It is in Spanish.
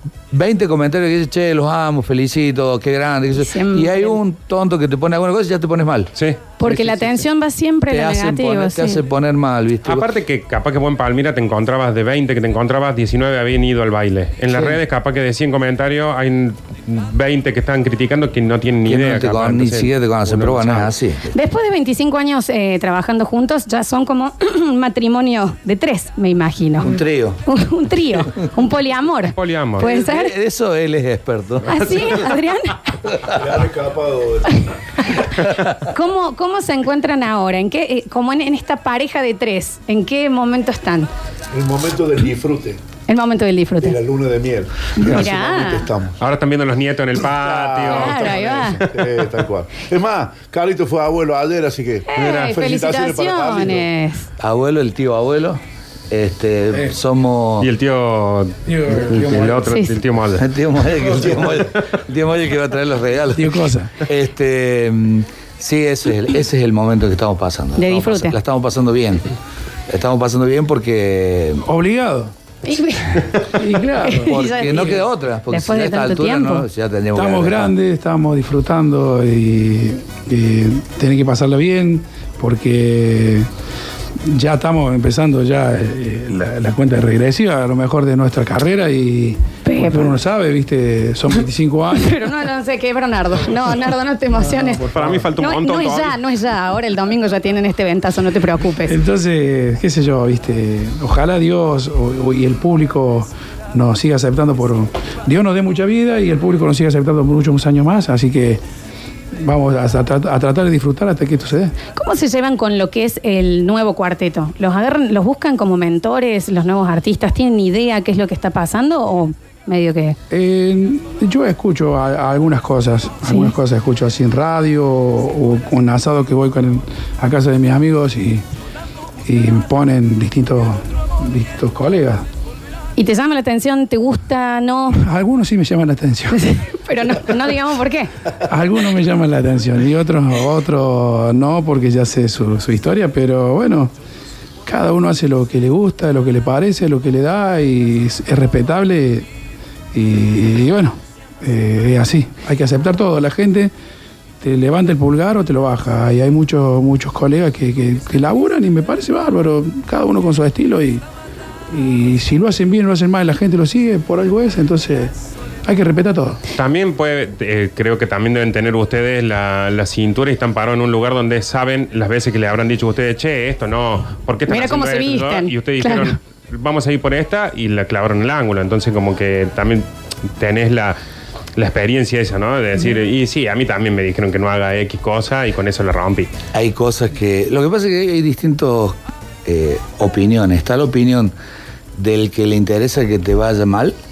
20 comentarios que dicen, che, los amo, felicito, qué grande. Y hay un tonto que te pone alguna cosa y ya te pones mal. Sí. Porque Sí, la sí, sí. atención va siempre Te a hacen poner, sí. te hace poner mal, ¿viste? Aparte que capaz que vos en Palmira te encontrabas de 20, que te encontrabas 19 habían ido al baile. En las Sí. redes capaz que de 100 comentarios hay 20 que están criticando que no tienen ni que idea. no te capaz. con- ni siquiera te conocen, pero no bueno, es así. Después de 25 años eh, trabajando juntos, ya son como un matrimonio de tres, me imagino. Un trío. Un, un trío, un poliamor. Poliamor. ¿Puede De ser? eso él es experto. ¿Así, Adrián? Le han escapado. ¿Cómo, ¿Cómo se encuentran ahora? ¿En qué, eh, como en, en esta pareja de tres, ¿en qué momento están? El momento del disfrute, El momento del de disfrute. la luna de miel. Mirá. Estamos. Ahora están viendo los nietos en el patio. Claro, ahí va. Sí, tal cual. Es más, Carlito fue abuelo ayer, así que. ¡Ey, felicitaciones para Carlito. felicitaciones! Abuelo, el tío abuelo. Este, somos. Y el tío. El, Tío- otro, Sí, sí. el tío Molle. El tío Molle, que, el tío Molle- el tío Molle que va a traer los regalos. Tío Cosa. Este, sí, ese es, el, ese es el momento que estamos pasando. De La estamos disfrute. pas- La estamos pasando bien. La estamos pasando bien porque. Obligado. Y claro. Porque no queda otra. Porque Después si de a esta tanto altura tiempo. no, ya tendríamos que Estamos grandes, estamos disfrutando y, y tener que pasarla bien porque ya estamos empezando ya eh, la, la cuenta regresiva a lo mejor de nuestra carrera y Porque uno no sabe, viste, son 25 años. Pero no, no sé qué, pero Nardo. No, Nardo, no te emociones. Para mí falta un No, montón no es todavía. ya, no es ya. Ahora el domingo ya tienen este ventazo, no te preocupes. Entonces, qué sé yo, viste, ojalá Dios o- o- y el público nos siga aceptando por... Dios nos dé mucha vida y el público nos siga aceptando por muchos años más, así que vamos a, a tra- a tratar de disfrutar hasta que esto se dé. ¿Cómo se llevan con lo que es el nuevo cuarteto? ¿Los agarran, los buscan como mentores, los nuevos artistas? ¿Tienen idea qué es lo que está pasando o medio que...? Eh, yo escucho a- a algunas cosas, algunas cosas escucho así en radio o, o con asado que voy con, a casa de mis amigos y, y me ponen distintos, distintos colegas. ¿Y te llama la atención? ¿Te gusta? ¿No? Algunos sí me llaman la atención. Pero no, no digamos por qué. Algunos me llaman la atención y otros, otros no, porque ya sé su, su historia, pero bueno, cada uno hace lo que le gusta, lo que le parece, lo que le da y es, es respetable y, y bueno, eh, es así, hay que aceptar todo, la gente te levanta el pulgar o te lo baja y hay muchos muchos colegas que, que, que laburan y me parece bárbaro, cada uno con su estilo y, y si lo hacen bien o lo hacen mal, la gente lo sigue, por algo es, entonces hay que respetar todo. También puede, eh, creo que también deben tener ustedes la, la cintura y están parados en un lugar donde saben las veces que le habrán dicho a ustedes, che, esto no, ¿por qué están Mira cómo se esto?" visten. Y ustedes Claro. dijeron, vamos a ir por esta y la clavaron en el ángulo. Entonces, como que también tenés la, la experiencia esa, ¿no? De decir, y sí, a mí también me dijeron que no haga X cosa y con eso la rompí. Hay cosas que. Lo que pasa es que hay distintas opiniones. Está la opinión del que le interesa que te vaya mal